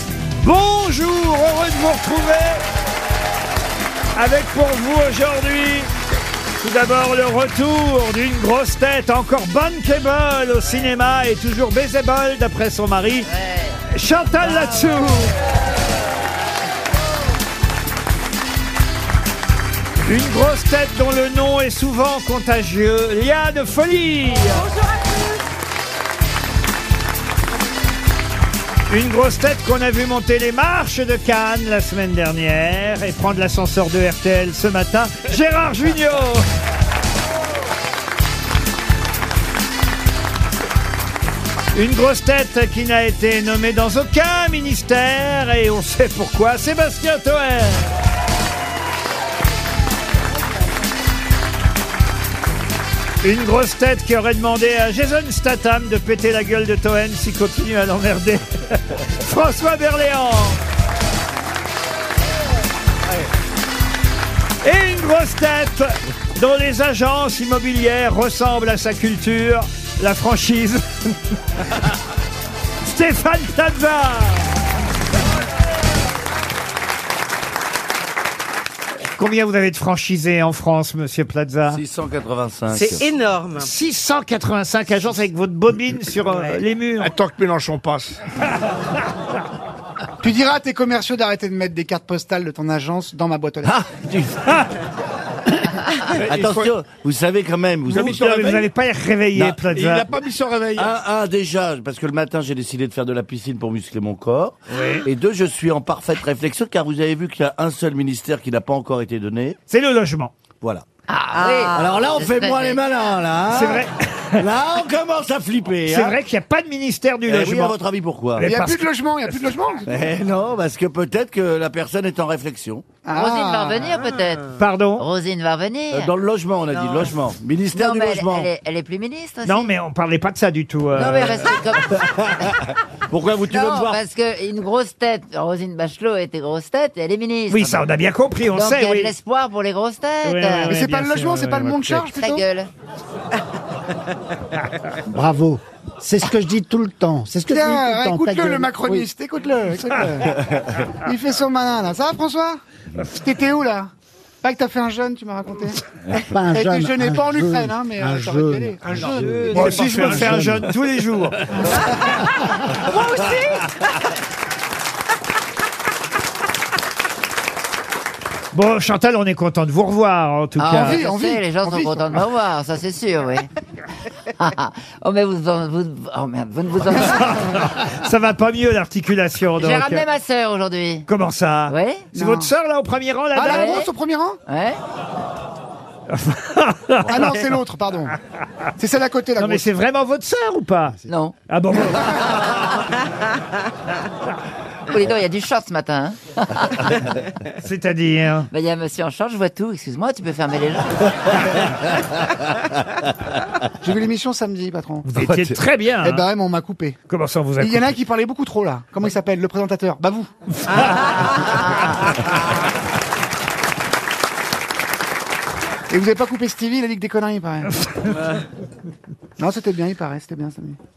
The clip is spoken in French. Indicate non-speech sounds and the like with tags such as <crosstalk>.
Bonjour, heureux de vous retrouver avec pour vous aujourd'hui tout d'abord le retour d'une grosse tête encore bonne qu'ébole au cinéma et toujours baisable d'après son mari, Chantal Latsou. Une grosse tête dont le nom est souvent contagieux, Liane Folie. Une grosse tête qu'on a vu monter les marches de Cannes la semaine dernière et prendre l'ascenseur de RTL ce matin, Gérard Junior. Une grosse tête qui n'a été nommée dans aucun ministère et on sait pourquoi, Sébastien Toer. Une grosse tête qui aurait demandé à Jason Statham de péter la gueule de Toen s'il continue à l'emmerder. <laughs> François Berléand. Et une grosse tête dont les agences immobilières ressemblent à sa culture, la franchise. <laughs> Stéphane Plaza. Combien vous avez de franchisés en France, monsieur Plaza 685. <laughs> C'est énorme. 685 agences avec votre bobine sur euh, les murs. Ah, Tant que Mélenchon passe. Tu diras à tes commerciaux d'arrêter de mettre des cartes postales de ton agence dans ma boîte aux lettres. Ah, Attention, vous savez quand même, vous savez Vous n'allez pas y réveiller, Non, Plaza. Il n'a pas mis son réveil. un, un, déjà, parce que le matin, j'ai décidé de faire de la piscine pour muscler mon corps. Et deux, je suis en parfaite réflexion, car vous avez vu qu'il y a un seul ministère qui n'a pas encore été donné. C'est le logement. Voilà. Ah, oui. Alors là, on fait moins les malins, là. hein. C'est vrai, Là, on commence à flipper. c'est hein. vrai qu'il n'y a pas de ministère du Eh oui, à logement. votre avis, pourquoi Il n'y a parce plus de logement, il n'y a plus de logement. Eh non, parce que peut-être que la personne est en réflexion. Rosine va Ah. revenir peut-être. Pardon Rosine va revenir. Euh, Dans le logement, on a dit, logement. Ministère Eh. non, du mais elle, logement. elle est, elle est plus ministre. Non, si mais on parlait pas de ça du tout. euh. Non, mais restez comme. Pourquoi vous, tu veux me non, voir parce qu'une grosse tête, Rosine Bachelot était grosse tête et elle est ministre. Oui, ça, on a bien compris, on Donc il sait, y a oui. de l'espoir pour les grosses têtes. Ouais, ouais, ouais, Mais c'est bien pas le sûr, logement, c'est ouais, pas le ouais, monde de ok. charge Ta plutôt. gueule. Bravo. C'est ce que je dis tout le temps. C'est ce que je dis Tiens, tout le temps. ta écoute-le gueule. le macroniste, écoute-le, écoute-le. Il fait son malin là. Ça va François T'étais où là Pas que t'as fait un jeûne, tu m'as raconté. Oui, pas un Et jeune, tu jeûnais un pas en jeune, Ukraine, hein, mais un euh, ça aurait pu jeune. aller. Un jeûne. Moi aussi, je me fais un jeûne tous les <laughs> jours. Moi aussi Bon, Chantal, on est content de vous revoir, en tout Ah, cas. oui. je on sais, vit, les gens on sont vit, contents de me voir, ça c'est sûr, oui. oh, mais vous, en- vous, oh merde, vous ne vous en. Ça va pas mieux, l'articulation, donc. euh, J'ai ramené ma sœur aujourd'hui. Comment ça Oui C'est Non. votre sœur, là, au premier rang, la Ah, la dame grosse au premier rang Ouais. Ah non, c'est l'autre, pardon. C'est celle à côté, la Non, mais grosse. c'est vraiment votre sœur ou pas Non. Ah bon bon. Oh, dis donc, il y a du short ce matin. hein. C'est-à-dire Ben, Il y a un monsieur en charge, je vois tout. Excuse-moi, tu peux fermer les gens. J'ai vu l'émission samedi, patron. Vous étiez très bien. Eh hein. ben, on m'a coupé. Comment ça, on vous a Il y en a coupé un qui parlait beaucoup trop là. Comment il s'appelle Le présentateur Bah vous. Et vous avez pas coupé Stevie, la Ligue des conneries, il paraît. non, c'était bien, il paraît, c'était bien samedi.